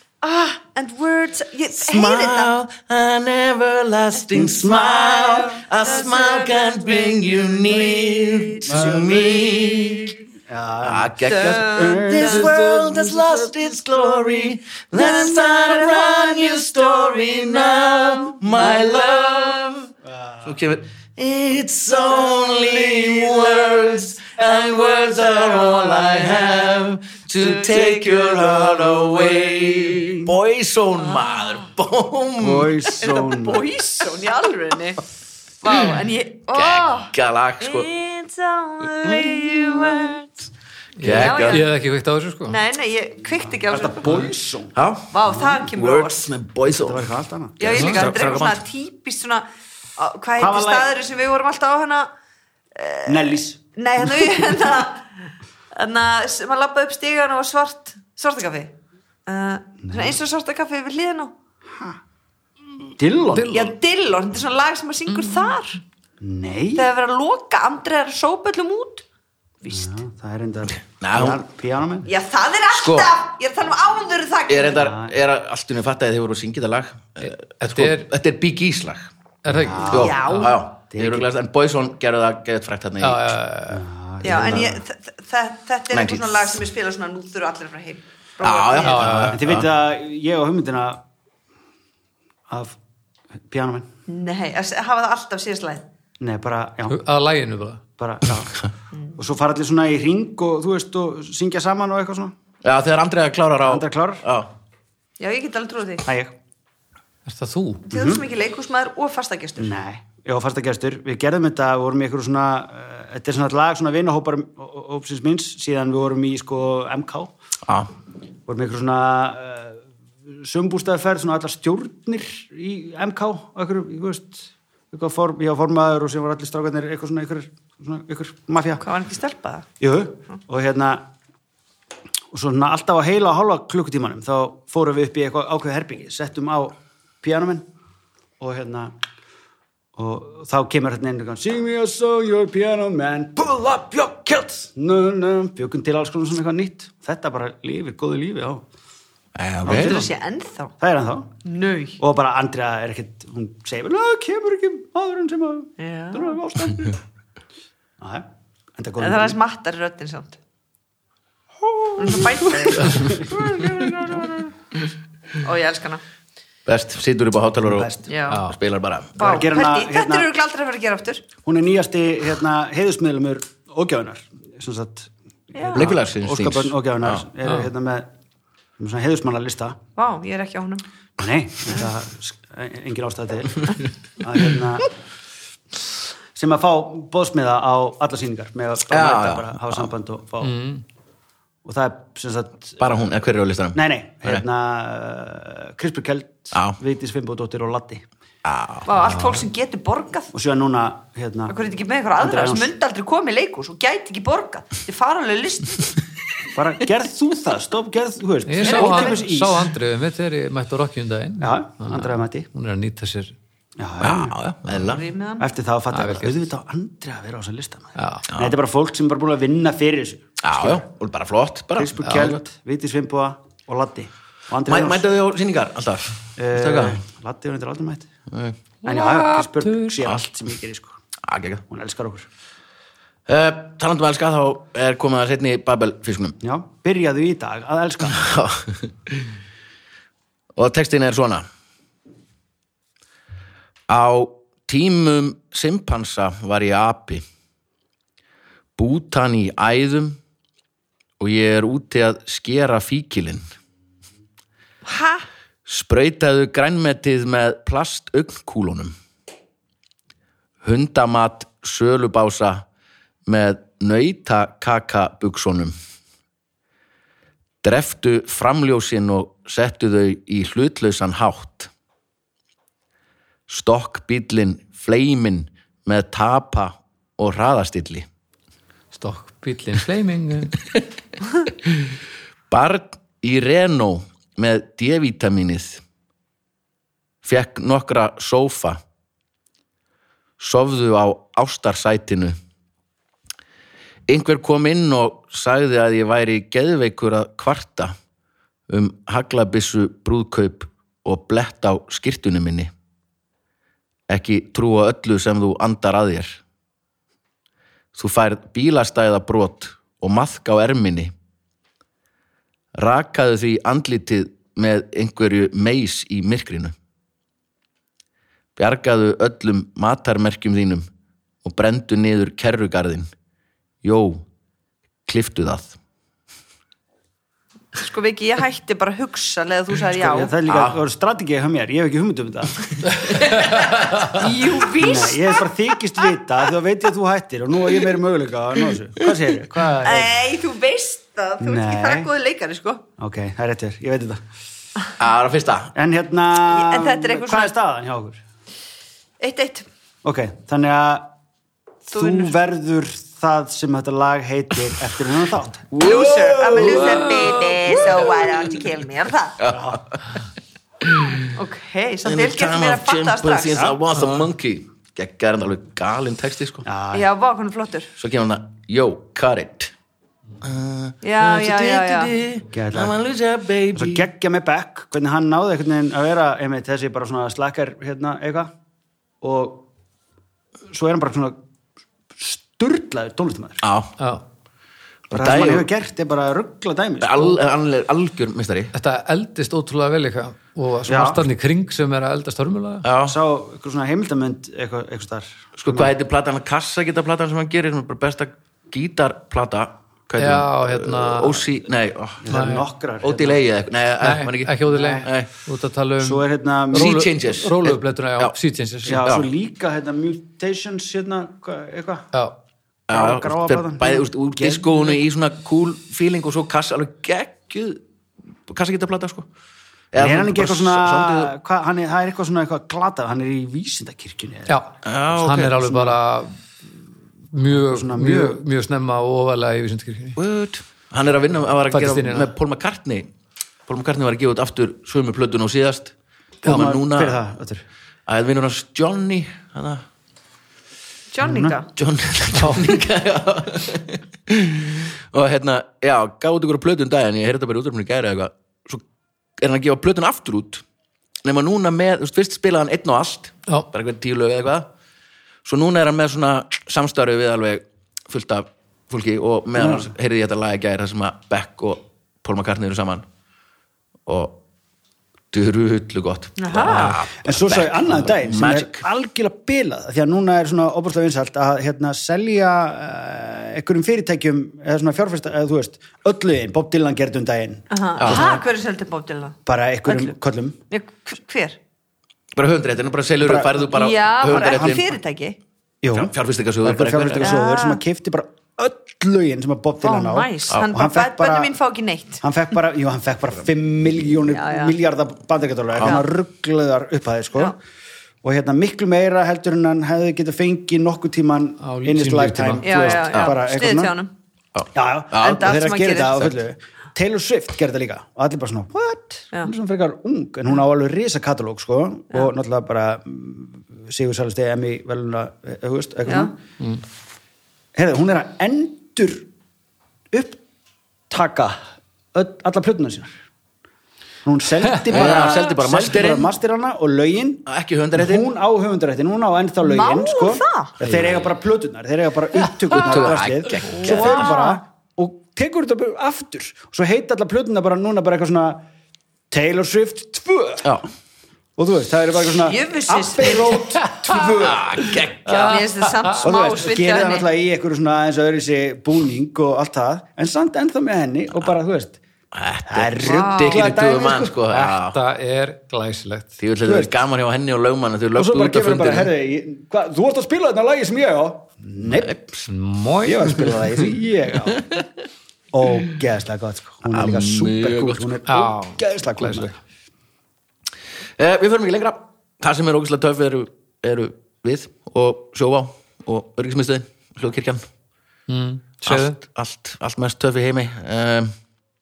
Ah, and words... Ég heyri þetta. Smile, an everlasting smile A smile can bring you near to me Ah, geggjað. This world has lost its glory Let's start a brand new story now My love Svo kemur It's only words And words are all I have To take your heart away Boyzone maður Bóm Boyzone Boyzone í alvörinni. Vá, en ég... Oh, Galag Mm. sko it's only words. Gekka Ég hef ekki veikt á þessu sko Nei, nei, ég kvikti ekki á þessu. Boyzone Já Vá, það kemur óvart. Words með boyzone Það var eitthvað allt annað Já, ég Stra- líka, þetta er eitthvað strákamál. svona típist svona, á, hvað Hvað heitir var lagið? staðurinn sem við vorum alltaf á hana, Nellis nei, hérna, við- hérna, þannig að s- maður lappaði upp stígan og var svart svartakaffi uh, svona eins og svartakaffi við hliðin á Dillon? já, Dillon, þetta er svona lag sem maður syngur Mm. þar Nei, þegar það er verið að loka, Andrið er að sópa öllum út víst, Já, það er enda Nei, hún- Pianomenn? já það er alltaf Sko. ég er að tala um áður það Ég er reyndar, er að- allt unni fatt að þið voru að syngja þetta lag Þetta, sko, er- þetta er Big E's lag er það ekki? Jó, Já. já, já. Ég er örugglega- En Boyson gerði það geðið frækt þarna í Já, já, já, já, en ég, þ- þ- þ- þetta er 90s. eitthvað svona lag sem ég spila svona nú þurfa allir frá heim já, já, já. En þið veit að ég á hugmyndina af pianomenn nei, að s- hafa það alltaf síðast lagið Nei, bara, já, já. að læginu bara bara, já Og svo fara allir svona í ring og þú veist og syngja saman og eitthvað svona Já, þegar Andrea klárar á Andrea klárar? Já, já, ég get alveg trúið því Æ, ég Er það þú? Þið erum svo mikið leikhúsmaður og fastagestur Nei, já, fasta gestur, við gerðum þetta, við vorum í einhverju svona, uh, þetta er svona lag, svona vinahópar hópsins minns, síðan við vorum í sko MK, já, vorum í einhverju svona uh, sömbústæðferð, svona allar stjórnir í MK, og einhverju, þú veist, eitthvað form, já, formaður og sem voru allir strákarnir, eitthvað svona, einhverjur, svona, einhver mafja. Hvað var hann ekki stelpa það? Jú, og hérna, og svona alltaf á heila og hálfa klukkutímanum, þá fórum við upp í eitthvað ákveð herbyggi, settum á pianomenn og hérna, og þá kemur hérna einhvern veginn sing me a song your piano man pull up your kilts no, no, bjökum til alls konar svona eitthvað nýtt þetta bara lifir, góðu lífi á. Eh, ok Þetta sé ennþá það er hann þá Nau og bara Andrea er ekkert, hún segir vel, "Á, kemur ekki maðurinn sem að Já. það er ástæður en það er En það er aðeins mattar röddinn samt Hún er svo bæta Og ég elska hana Best, situr upp á hátalur og Best. Já. og spilar bara Vá, Bara gera hana, Patti, Þetta hérna- eru örugglega aldrei að vera að gera aftur hún er nýjasti hérna, heiðusmiðlumur ógjáðunar sem sagt Leikfélagsins þíns. Óskabönn ógjáðunar Já. Ah. eru hérna með með svona heiðusmannalista Vá, ég er ekki á honum nei, þetta er engin ástæði til að hérna sem að fá bóðsmiða á alla síningar með að bara Já, mæta já. bara hafa samband og fá Mm. og það er sem sagt Bara hún, eða hver er á listanum? nei, nei, hérna uh, Krispur Kjeld, Já. Vigdís Fimboðdóttir og Latti Vá, allt fólk sem getur borgað og síðan núna hérna Akkur er þetta ekki með einhver aðra Andrea sem Jóns. myndi aldrei komið leikhús og gæti ekki borgað Þetta er faralega list bara gerð þú það, stopp, gerð, þú veist Ég sá, ókeypis hann, ís. sá Andriðu mitt þegar ég mætti á Rocky um daginn Já, Andrea mætti. Hún er að nýta sér Já, Já, Já, já, eðla Rímið hann eftir það fattar Það er ég vel bara, auðvitað á andri að vera á þessum lista maður. Já. Nei, þetta er bara fólk sem er bara búin að vinna fyrir þessu Já, já, og bara flott bara. Krispur Kjeld, Viti Svimboa og Latti og Andri Mæ, Jóns. Mætaðu þið á síningar alltaf? Veistu Eh, hvað? Latti er reyndar aldrei mætt Nei. en já, já, Krispur Latur. sé allt sem ég gerir sko. Á, geggjað. hún elskar okkur Ah, Eh, Talandi um elska þá er komið að setni Babelfiskunum já, byrjaðu í dag að elska og textin er svona Á tímum simpansa var ég api bútan í æðum og ég er úti að skera fíkilinn Ha? Sprautaðu grænmetið með plastugnkúlunum. Hundamat sölubása með nautakakabuksunum. Dreftu framljósin og settu þau í hlutlausan hátt. Stokkbíllinn, fleimin með tapa og hraðastilli. Stokk, bíllinn, flaming Barn í Renault með D-vitaminið fekk nokkra sófa sofðu á ástarsætinu einhver kom inn og sagði að ég væri geðveikur að kvarta um haglabissu brúðkaup og blett á skirtunni minni ekki trúa öllu sem þú andar að þér þú færð bílastæðabrot og maðk á erminni rakaðu því andlitið með einhverju meis í myrkrinu. Bjargaðu öllum matarmerkjum þínum og brendu niður kerrugarðin. Jó, kliftu það. Sko Viki, ég hætti bara að hugsa leða þú sagðir Sko, Ég, það já er líka, það eru strategið hjá mér, ég hef ekki hugmynd um þetta Jú, víst Nei, ég hef bara þykist vita því að veit ég að þú hættir og nú er ég meiri möguleika að ná þessu. hvað segir ég, hvað er Nei, þú veist það, þú ert ekki Nei. það góði leikari sko ok, það er réttir, ég veit þetta Það er að fyrsta. En hérna, En þetta er hvað eitthvað svona- er staðan hjá okkur? Eitt, eitt Ok, þannig að þú, Þú vinnur. verður það sem þetta lag heitir eftir hennar þátt Loser, I'm a loser baby So why don't you kill me Er það? Ok, samt er ekki mér að fatta það strax since I was a monkey geggar hann alveg galinn texti sko Já, vá, hann er flottur svo kemur hann að yo, cut it Ah, Já, já, já, já Geðveikt I'm a loser svo baby geggja með Beck hvernig hann náði einhvern veginn að vera einmitt þessi bara svona slakkar hérna eitthvað og svo er hann bara svona sturlaður tónlistamæður á, Já. bara það sem hann dægur- hefur gert er bara ruggla dæmi sko. al, al, algjör mistari Þetta eldist ótrúlega vel eitthvað og smartarni kring sem er að eldast hörmulega já, sá eitthvað svona heimildamönd eitthvað, eitthvað starf sko hvað heitir platan kassa geta platan sem hann gerir sem er bara besta gítarplata hvað heitir Já, hún? hérna- Uh, Ósi, nei, ó, það er nokkrar hérna. Óti Leigi eða eitthvað, nei, Nei, man ekki óðilega Nei. Út að tala um svo er hérna Sea rólu- Changes. Róluuppbletuna, já, Já. Sea Changes já, Já, svo líka hérna Mutations hérna hvað- eitthvað Já, Gráa- gráa fer platan. bæði úst, úr Geðveik. diskónu í svona cool feeling og svo kassa alveg geggjuð kassa geta plata sko En er hann ekki bara eitthvað svona, soundið- hvað, hann er, það er eitthvað svona eitthvað glata, hann er í vísindakirkjunni. eða- já. Já, ok. Hann er alveg bara mjög, Svona mjög, mjög snemma og ofalega í vísindkirkjunni What? hann er að vinna hann var að Fæddist gera inn í hana. með Paul McCartney Paul McCartney var að gefa út aftur sömu plötun og síðast Já, og maður- núna hver er það, öttur? að vinur hans Johnny hana, Johnninga John, Johnny já. og hérna já, gaf út ykkur plötun daginn ég heyrði þetta bara í útverfnum í gæri eitthvað svo er hann að gefa plötun aftur út nema núna með, þú veist, fyrst spilaði hann einn og allt Já. bara eitthvað tíu lög eða eitthvað svo núna er hann með svona samstarfi við alveg fullt af fólki og meðan hans heyrði ég þetta lag í gæri þar sem að Beck og Paul McCartney eru saman og drullu gott Aha. En svo svo ég annaðan dag sem Magic. er algjörlega bilað, því að núna er svona opaslega vinsalt að hérna selja uh, einhverjum fyrirtækjum, eða svona fjárfesta, eða þú veist, ölluðin, Bob Dylan gerði um daginn, Hæ, hver er seldi Bob Dylan? bara einhverjum Öllum. köllum. Ég- hver- Hver? bara höfundréttin, bara selur Bara- færðu bara Já, bara ekki höfundréttin. fyrirtæki Jú, Fjár- fjárfestingarsjóður, bara bara eitthvað. fjárfestingasjóður sem að kifti bara ölluðin sem að Bob Ó, Dylan á. næs, hann Og bara, fékk bæ- bönni mín fá ekki neitt hann fekk bara, jú, hann fekk bara 5 miljónir, Já, já. miljardar bandaríkjadólar hann var rugglaðar upphæði, sko Já. og hérna miklu meira heldur en hann hefði getið fengið nokkuð tíman Á in his sínum lifetime þú líftíma. Já, já, veist, já, bara eitthvað sniðið svona. til honum já, já, Já. og Enda allt þeir sem að hann gera þetta á gerir. fullu Taylor Swift gerði þetta líka og allir bara svona, what? Já. hún er svona frekar ung en hún á alveg risa katalóg, sko og náttúrulega bara mm, Sigur Sælusti, Emmy, Veluna, þú veist, eitthvað Já. svona Mm. heyrðu, hún er að endur upptaka öll, alla plötuna sína hún seldi Já, bara, seldi bara masterinn. masterana og lögin Ekki höfundaréttinn. hún á höfundaréttin, hún á ennþá lögin Má sko. það? Ja, þeir eiga bara plötunar, þeir eiga bara upptökurnar Upptökur, og draslið. æ, geggjað. svo fer hún bara og tekur þetta bara aftur og svo heita alla plötunar bara núna bara eitthvað svona Taylor Swift 2 Já. og þú veist, það er bara eitthvað Jöfusis. svona Abbey Road 2 Ah, geggja. Mér finnst þetta samt og þú smá veist, svilt gerir það náttúrulega í einhverju svona eins og öðru búning og allt það en samt ennþá með henni og bara, þú veist Þetta það er er ruggdikinu ruglað dögum dæmi, mann sko Já. Þetta er glæsilegt Því vil þetta verið gaman hjá henni og lögmann Þau og svo lögstu bara út af gefur hann bara, fundinu herði, ég- hvað, þú ert að spila þarna lagi sem ég á nepp, ég var Mói að spila það sem ég á ógeðslega gott sko. hún er líka mjög superkúl gott, sko. hún er Já, ógeðslega kúl glæsileg. Eh, Við förum ekki lengra Það sem er ógæslega töff eru, eru við og sjóvá og örgismiðstöðin hljóðkirkjan Mm. Segðu allt, allt, allt mest töff í heimi um,